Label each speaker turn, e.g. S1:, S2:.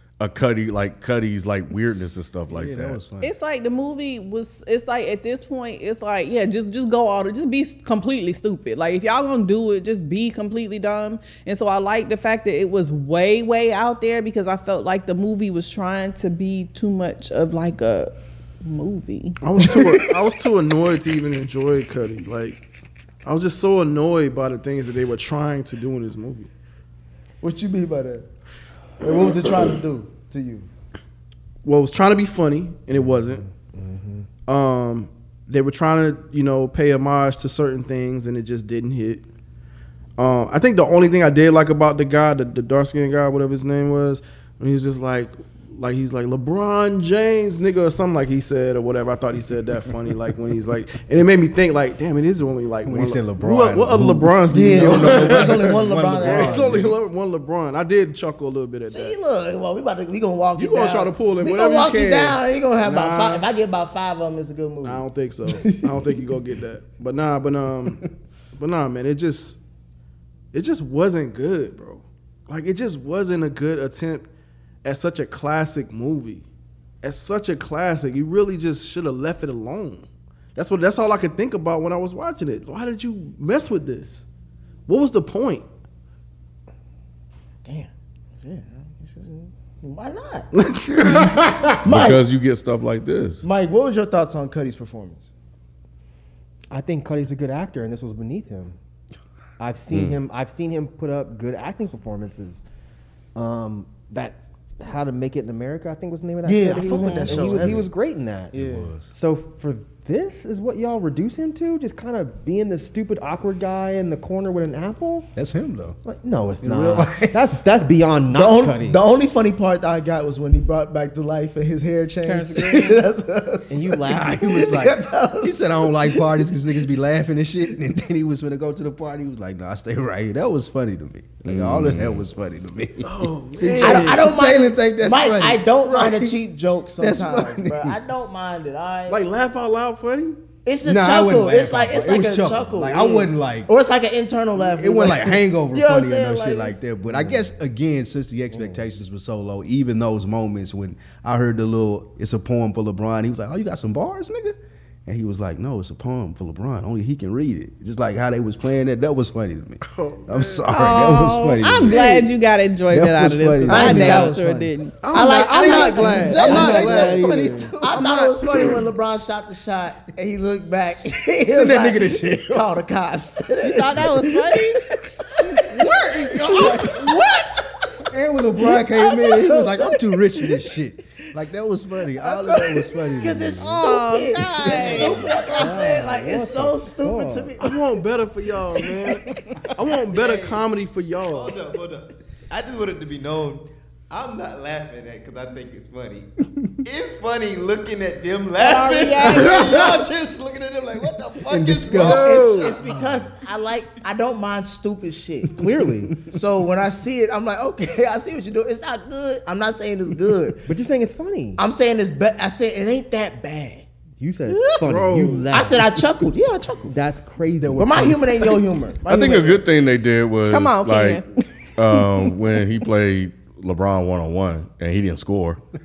S1: a Cudi like Cudi's like weirdness and stuff like
S2: Yeah,
S1: that.
S2: that was funny.
S3: It's like the movie was. It's like at this point, it's like yeah, just just go all the, just be s- completely stupid. Like if y'all gonna do it, just be completely dumb. And so I like the fact that it was way way out there because I felt like the movie was trying to be too much of like a movie.
S4: I was too I was too annoyed to even enjoy Cuddy. Like I was just so annoyed by the things that they were trying to do in this movie.
S5: What you mean by that? Like, what was it trying to do to you?
S4: Well, it was trying to be funny and it wasn't. Um, they were trying to you know pay homage to certain things and it just didn't hit. Um, I think the only thing I did like about the guy, the, the dark skinned guy, whatever his name was, when he was just like, like he's like LeBron James, nigga, or something like he said or whatever. I thought he said that funny, like when he's like, and it made me think like, damn, it is only like
S2: When he
S4: one
S2: said
S4: Le-
S2: LeBron,
S4: What, what other
S2: who-
S4: LeBrons? do you
S5: Yeah,
S4: know?
S5: there's only- there's only one LeBron.
S4: Yeah, it's
S5: around.
S4: only Le- one LeBron. I did chuckle a little bit at
S5: See,
S4: that.
S5: look, well, we about to, we gonna walk
S4: You
S5: it
S4: gonna
S5: down.
S4: try to pull it
S5: We
S4: whatever
S5: gonna
S4: you
S5: walk
S4: can.
S5: it down. You gonna have about
S4: Nah.
S5: five. If I get about five of them, it's a good movie.
S4: I don't think so. I don't think you're gonna get that. But nah, but um, but nah, man, it just, it just wasn't good, bro. Like it just wasn't a good attempt at such a classic movie, at such a classic. You really just should have left it alone. That's what. That's all I could think about when I was watching it. Why did you mess with this? What was the point?
S5: Damn. Yeah. this is- Why not? Mike,
S1: because you get stuff like this.
S5: Mike, what was your thoughts on Cuddy's performance?
S6: I think Cuddy's a good actor, and this was beneath him. I've seen
S5: Hmm.
S6: him. I've seen him put up good acting performances. Um, that How to Make It in America, I think was the name of that.
S5: Yeah,
S6: show
S5: I
S6: he
S5: fuck
S6: was
S5: with
S6: on,
S5: that
S6: and
S5: show
S6: He was, he
S5: heavy.
S6: was great in that.
S5: Yeah.
S6: So for this is what y'all reduce him to, just kind of being this stupid, awkward guy in the corner with an apple.
S2: That's him though.
S6: Like, no, it's
S2: real
S6: not.
S2: life.
S6: That's that's beyond
S5: The
S6: not
S5: only,
S6: Cuddy.
S5: the only funny part that I got was when he brought back to life and his hair changed.
S3: Turns green.
S5: That's us.
S6: and you laugh.
S2: He was like, he said, I don't like parties because niggas be laughing and shit. And then he was gonna go to the party. He was like, Nah, stay right here. That was funny to me. Like all of that was funny to me. Oh man,
S5: Mm. I don't, I don't mind.
S2: Jalen think that's
S5: Mike,
S2: funny.
S5: I don't mind a cheap joke
S2: That's
S5: sometimes,
S2: funny.
S5: bro. I don't mind it. I
S4: Like laugh out loud funny?
S5: it's a
S2: Nah, I
S5: chuckle.
S2: wouldn't laugh
S5: It's like
S2: out
S5: it's
S2: loud. It
S5: like
S2: was
S5: a
S2: chuckle.
S5: chuckle.
S2: Like, I
S5: yeah.
S2: wouldn't, like-
S5: or it's like an internal laugh.
S2: It wasn't like hangover
S5: You know what I'm
S2: funny or no
S5: saying? Like,
S2: shit like
S5: it's-
S2: that. But I guess again, since the expectations were so low, even those moments when I heard the little it's a poem for LeBron, he was like, Oh, you got some bars, nigga? And he was like, No, it's a poem for LeBron. Only he can read it. Just like how they was playing that, that was funny to me.
S5: Oh,
S2: I'm sorry, that was funny. to
S3: I'm
S2: me.
S3: glad you got enjoyed
S2: That
S3: that, out
S2: was
S3: of this.
S2: funny.
S3: 'cause
S2: I
S3: I
S5: think that
S3: damn
S5: was
S3: sure
S5: funny.
S3: didn't.
S5: I like. I'm not glad. I'm not
S2: That
S5: glad.
S2: was funny
S5: either.
S2: too.
S5: I thought it was funny when LeBron shot the shot and he looked back. He was
S2: that
S5: like,
S2: nigga this shit.
S5: Call the cops.
S3: You thought that was funny?
S2: And when LeBron came in, he was like, I'm too rich for this shit. Like that was funny. All of that was funny. to
S5: Because
S2: me.
S5: it's stupid.
S3: Oh,
S5: It's stupid. Like I said, like it's so stupid to me.
S4: I want better for y'all, man. I want better comedy for y'all.
S7: Hold up, hold up. I just want it to be known. I'm not laughing at because I think it's funny. it's funny looking at them laughing. Y'all just looking at them like, what the fuck
S2: In
S7: is
S2: disgust.
S7: wrong?
S5: It's because I like I don't mind stupid shit.
S6: clearly.
S5: So when I see it, I'm like, okay, I see what you do. It's not good. I'm not saying it's good.
S6: But you're saying it's funny.
S5: I'm saying it's bad. I said it ain't that bad.
S6: You said it's funny.
S4: Bro.
S6: You laughed.
S5: I said I chuckled. Yeah, I chuckled.
S6: that's crazy.
S5: But my humor ain't your humor. My
S1: I think
S5: humor-
S1: a good thing they did was
S3: Come on,
S1: like um, when he played LeBron one on one and he didn't score.